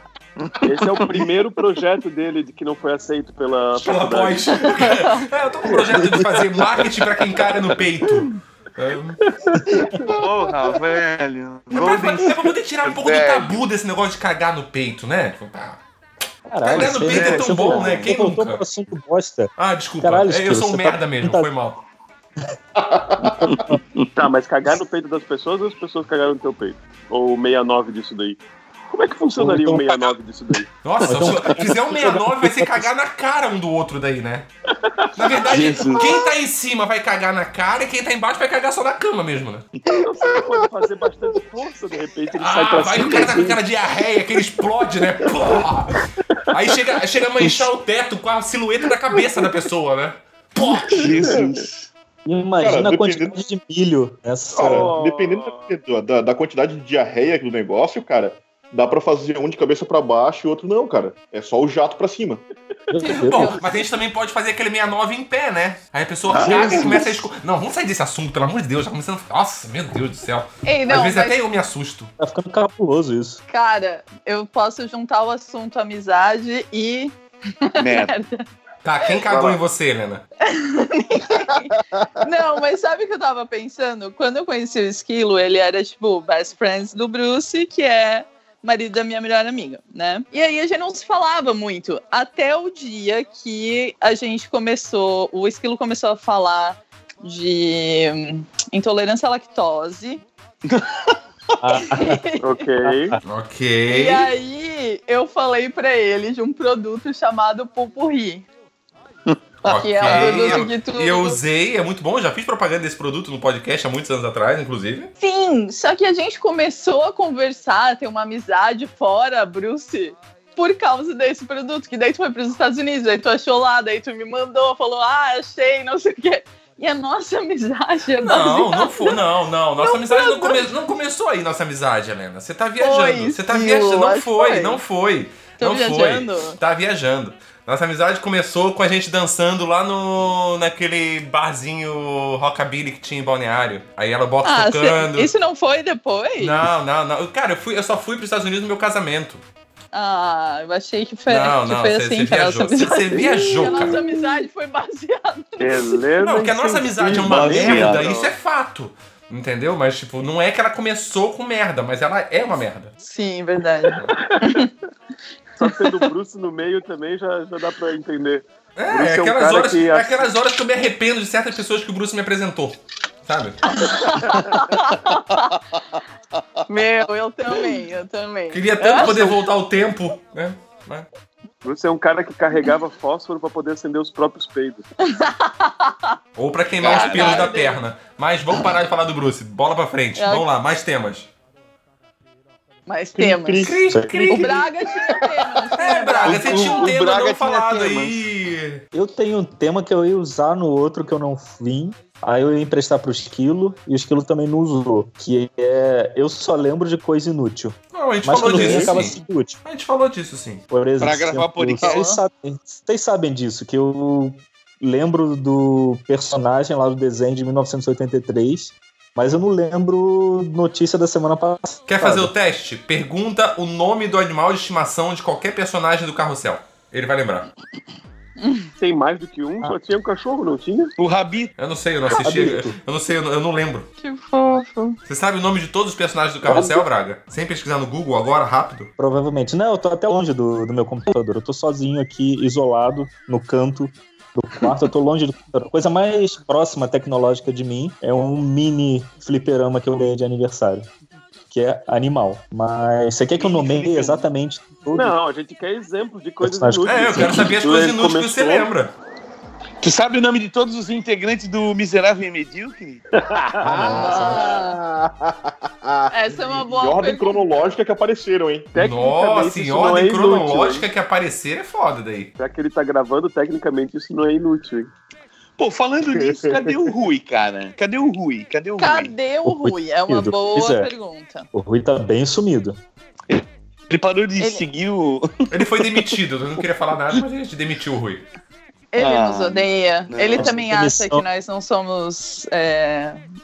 Esse é o primeiro projeto dele de que não foi aceito pela Pela faculdade. pós. É, eu tô com um projeto de fazer marketing pra quem caga no peito. É, Porra, velho. tá É Golden pra, é pra poder tirar um pouco do Velho. tabu desse negócio de cagar no peito, né? Tipo, ah, Caralho, Cagar no você- peito é tão você bom, voltou- né? Quem você voltou nunca? pro assunto bosta. Ah, desculpa. Caralho, É, eu sou um você tá- merda mesmo, tá- foi mal. Tá, mas cagar no peito das pessoas ou as pessoas cagaram no teu peito? Ou 69 disso daí? Como é que funcionaria Então, o 69 disso daí? Nossa, se fizer um 69 vai ser cagar na cara um do outro daí, né? Na verdade, Jesus. quem tá em cima vai cagar na cara e quem tá embaixo vai cagar só na cama mesmo, né? Então você pode fazer bastante força, de repente ele sai Ah, pra vai que cima. o cara tá com assim. aquela diarreia que ele explode, né? Pô! Aí chega, chega a manchar o teto com a silhueta da cabeça da pessoa, né? Pô! Jesus. Imagina Cara, a quantidade de milho nessa. Cara, Oh. dependendo da, da- da quantidade de diarreia do negócio, cara, dá pra fazer um de cabeça pra baixo e outro não, cara. É só o jato pra cima. Meu Deus. Bom, mas a gente também pode fazer aquele 69 em pé, né? Aí a pessoa caga e começa a esco... Não, vamos sair desse assunto, pelo amor de Deus, tá começando. Nossa, meu Deus do céu. Ei, Às não, vezes mas, até eu me assusto. Tá ficando capuloso isso. cara, eu posso juntar o assunto amizade e Merda. Tá, quem cagou em você, Helena? Não, mas sabe o que eu tava pensando? Quando eu conheci o Esquilo, ele era, tipo, best friends do Bruce, que é marido da minha melhor amiga, né? E aí a gente não se falava muito. Até o dia que a gente começou, o Esquilo começou a falar de hum, intolerância à lactose. Ok. Ok. E aí eu falei pra ele de um produto chamado Pupurri. Ok. Que é um produto Eu, que tu. eu usei, é muito bom, já fiz propaganda desse produto no podcast há muitos anos atrás, inclusive. Sim, só que a gente começou a conversar, a ter uma amizade fora, Bruce, por causa desse produto. Que daí tu foi para os Estados Unidos, aí tu achou lá, daí tu me mandou, falou, ah, achei, não sei o quê. E a nossa amizade é Não, baseada- não foi, não, não. Nossa amizade não, come- não começou aí, nossa amizade, Helena. Você tá viajando. Foi, Você tá Gil, viajando. Não acho que foi, foi. não foi. Tô não viajando? foi. Tá viajando. Nossa amizade começou com a gente dançando lá no naquele barzinho rockabilly que tinha em Balneário. Aí ela box Ah, cê- tocando. isso não foi depois? Não, não, não. Eu- Cara, eu, fui, eu só fui pros Estados Unidos no meu casamento. Ah, eu achei que foi, Não, que não, foi cê- assim cê que a nossa viajou, cê- amizade. cê viajou, Ih, a nossa cara. amizade foi baseada. Helena Não, que a nossa amizade é uma Nossa, merda, então, não. isso é fato. Entendeu? Mas, tipo, não é que ela começou com merda, mas ela é uma merda. Sim, verdade. Só tendo tá o Bruce no meio também já, já dá pra entender. É, Bruce é um aquelas, cara horas, que- é aquelas horas que eu me arrependo de certas pessoas que o Bruce me apresentou. Sabe? Ah. Meu, eu também, eu também. Queria tanto poder voltar ao tempo, né? Mas- Bruce é um cara que carregava fósforo pra poder acender os próprios peidos. Ou pra queimar os pelos da Caralho. perna. Mas vamos parar de falar do Bruce. Bola pra frente. É. Vamos lá, mais temas. Mas temas. Cri, cri. Cri, cri. O Braga tinha temas. É, Braga, você O- tinha um o tema Braga não tinha falado temas. aí. Eu tenho um tema que eu ia usar no outro que eu não vim. Aí eu ia emprestar pro Esquilo e o Esquilo também não usou. Que é. Eu só lembro de coisa inútil. Não, a gente Mas falou quando assim- vem disso, acaba sim. sendo útil. A gente falou disso, sim. Por exemplo. gravar podcast? Vocês sabem, vocês sabem disso, que eu lembro do personagem lá do desenho de 1983, mas eu não lembro notícia da semana passada. Quer fazer o teste? Pergunta o nome do animal de estimação de qualquer personagem do carrossel. Ele vai lembrar. Tem mais do que um, Ah. só tinha um cachorro, não tinha? O Rabi. Eu não sei, eu não assisti. Rabito. Eu não sei, eu não, eu não lembro. Que fofo. Você sabe o nome de todos os personagens do carrossel, Braga? Sem pesquisar no Google agora, rápido? Provavelmente. Não, eu tô até longe do, do meu computador. Eu tô sozinho aqui, isolado, no canto do quarto. Eu tô longe do computador. A coisa mais próxima tecnológica de mim é um mini fliperama que eu ganhei de aniversário. Que é animal. Mas você quer que eu nomeie exatamente tudo? Não, a gente quer exemplos de coisas Mas- inúteis. É, eu quero saber as coisas Ele inúteis que você começou- lembra. Tu sabe o nome de todos os integrantes do Miserável e Medíocre? Ah, ah, Essa é uma boa De ordem pergunta. cronológica que apareceram, hein? Tecnicamente, Nossa, isso em não ordem é inútil, cronológica que aparecer é foda daí. hein? Já que ele tá gravando, tecnicamente isso não é inútil. hein? Pô, falando nisso, cadê o Rui, cara? Cadê o Rui? Cadê o Rui? Cadê o Rui? É uma Duvido. boa Pois é. pergunta. O Rui tá bem sumido. Ele parou de Ele- seguir o. Ele foi demitido, eu não queria falar nada, mas a gente demitiu o Rui. Ele Ah, nos odeia. não. Ele Nossa, também que acha missão. que nós não somos é,